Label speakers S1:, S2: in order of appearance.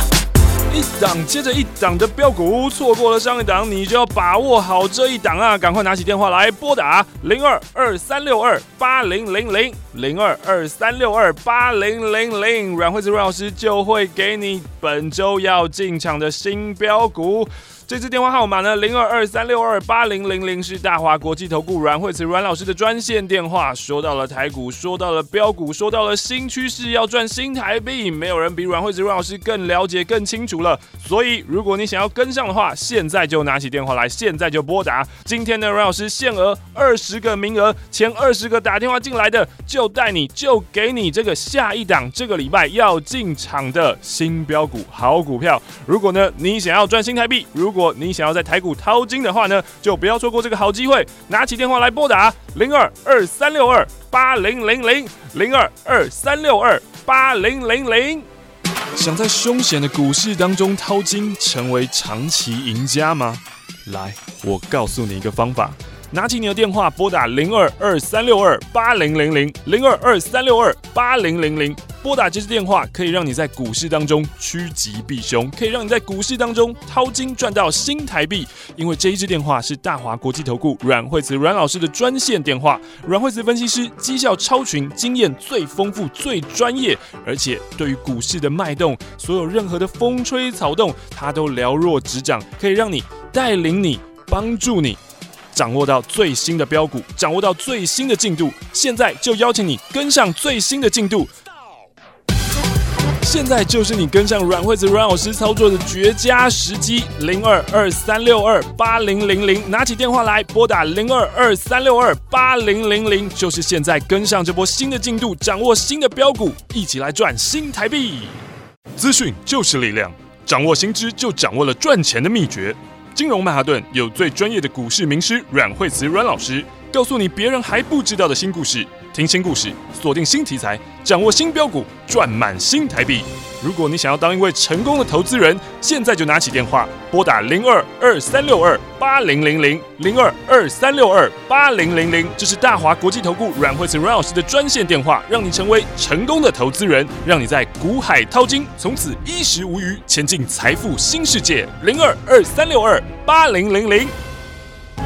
S1: 一档接着一档的标股，错过了上一档，你就要把握好这一档啊！赶快拿起电话来拨打零二二三六二八零零零零二二三六二八零零零，阮惠子阮老师就会给你本周要进场的新标股。这次电话号码呢，零二二三六二八零零零是大华国际投顾阮惠慈阮老师的专线电话。说到了台股，说到了标股，说到了新趋势，要赚新台币，没有人比阮惠慈阮老师更了解、更清楚了。所以，如果你想要跟上的话，现在就拿起电话来，现在就拨打。今天呢，阮老师限额二十个名额，前二十个打电话进来的就带你，就给你这个下一档这个礼拜要进场的新标股好股票。如果呢你想要赚新台币，如果你想要在台股淘金的话呢，就不要错过这个好机会，拿起电话来拨打零二二三六二八零零零零二二三六二八零零零。想在凶险的股市当中淘金，成为长期赢家吗？来，我告诉你一个方法。拿起你的电话，拨打零二二三六二八零零零零二二三六二八零零零。拨打这支电话可以让你在股市当中趋吉避凶，可以让你在股市当中掏金赚到新台币。因为这一支电话是大华国际投顾阮惠慈阮老师的专线电话，阮惠慈分析师绩效超群，经验最丰富、最专业，而且对于股市的脉动，所有任何的风吹草动，他都了若指掌，可以让你带领你、帮助你。掌握到最新的标股，掌握到最新的进度。现在就邀请你跟上最新的进度。现在就是你跟上阮惠子阮老师操作的绝佳时机，零二二三六二八零零零，拿起电话来拨打零二二三六二八零零零，就是现在跟上这波新的进度，掌握新的标股，一起来赚新台币。资讯就是力量，掌握新知就掌握了赚钱的秘诀。金融曼哈顿有最专业的股市名师阮惠慈阮老师，告诉你别人还不知道的新故事，听新故事，锁定新题材，掌握新标股，赚满新台币。如果你想要当一位成功的投资人，现在就拿起电话拨打零二二三六二八零零零零二二三六二八零零零，这是大华国际投顾阮惠慈阮老师的专线电话，让你成为成功的投资人，让你在股海淘金，从此衣食无虞，前进财富新世界。零二二三六二八零零零。